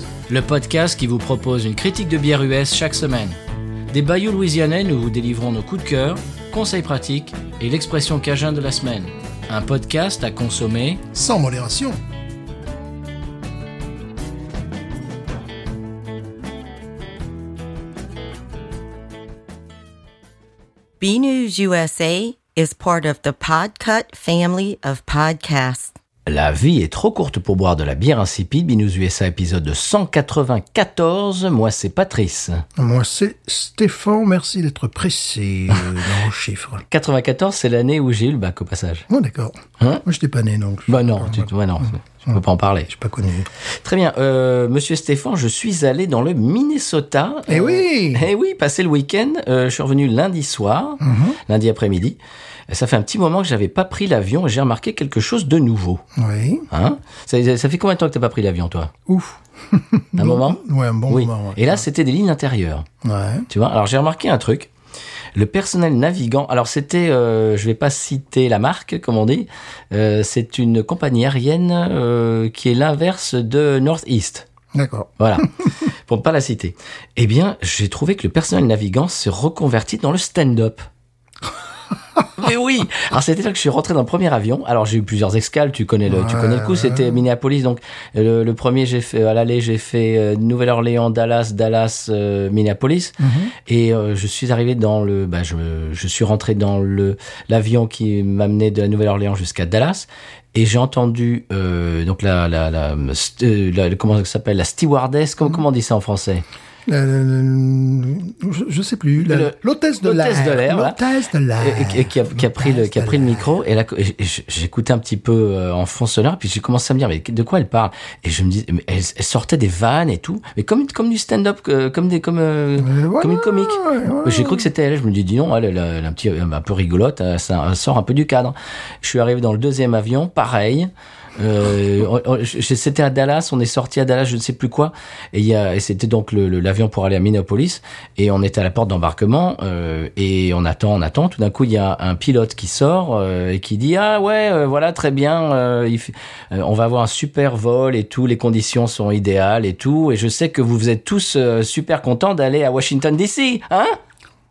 le podcast qui vous propose une critique de bière US chaque semaine. Des bayous louisianais, nous vous délivrons nos coups de cœur, conseils pratiques et l'expression cajun de la semaine. Un podcast à consommer. Sans modération. B News USA is part of the Podcut family of podcasts. La vie est trop courte pour boire de la bière insipide. Binous USA épisode 194. Moi, c'est Patrice. Moi, c'est Stéphane. Merci d'être précis euh, dans vos chiffres. 94, c'est l'année où j'ai eu le bac au passage. Bon, d'accord. Hein Moi, je t'ai pas né, donc. Bah non, tu, ouais, non, je peux pas en parler. J'ai pas connu. Très bien, Euh, Monsieur Stéphane, je suis allé dans le Minnesota. Eh Euh, oui Eh oui, passé le week-end, euh, je suis revenu lundi soir, Mhm. lundi après-midi. Ça fait un petit moment que j'avais pas pris l'avion et j'ai remarqué quelque chose de nouveau. Oui. Hein ça, ça fait combien de temps que t'as pas pris l'avion, toi Ouf. Un moment Ouais, un bon Oui. moment. ouais. Et là, c'était des lignes intérieures. Ouais. Tu vois Alors j'ai remarqué un truc. Le personnel navigant, alors c'était, euh, je vais pas citer la marque, comme on dit, euh, c'est une compagnie aérienne euh, qui est l'inverse de Northeast. D'accord. Voilà, pour ne pas la citer. Eh bien, j'ai trouvé que le personnel navigant s'est reconverti dans le stand-up. Mais oui Alors c'était là que je suis rentré dans le premier avion. Alors j'ai eu plusieurs escales, tu connais le, tu connais le coup, Ouais. c'était Minneapolis. Donc le, le premier, j'ai fait à l'aller, j'ai fait euh, Nouvelle-Orléans, Dallas, Dallas, euh, Minneapolis. Mhm. Et euh, je suis arrivé dans le, bah, je, je suis rentré dans le l'avion qui m'amenait de la Nouvelle-Orléans jusqu'à Dallas. Et j'ai entendu euh, donc la, la, la, st- euh, la- comment ça s'appelle la stewardess comment, comment on dit ça en français La- la- la- je, je sais plus. la- Le- L'hôtesse de l'air. l'hôtesse de l'air, voilà. L'hôtesse de l'air. Et- et qui, a, qui a pris le qui a pris le micro et, la- et j- j'écoutais un petit peu euh, en fond sonore puis j'ai commencé à me dire mais de quoi elle parle et je me dis mais elle, elle sortait des vannes et tout mais comme comme du stand-up euh, comme des comme euh, Euh, voilà, comme une comique ouais, J'ai cru que c'était elle. Je me dis, dis non, elle, elle, elle est un, petit, un peu rigolote, elle, ça elle sort un peu du cadre. Je suis arrivé dans le deuxième avion, pareil. Euh, on- on- je- c'était à Dallas, on est sorti à Dallas, je ne sais plus quoi, et, il y a- et c'était donc le- le- l'avion pour aller à Minneapolis, et on était à la porte d'embarquement, euh, et on attend, on attend. Tout d'un coup, il y a un pilote qui sort euh, et qui dit ah ouais, euh, voilà très bien, euh, il fait- euh, on va avoir un super vol et tout, les conditions sont idéales et tout, et je sais que vous êtes tous euh, super contents d'aller à Washington D.C. hein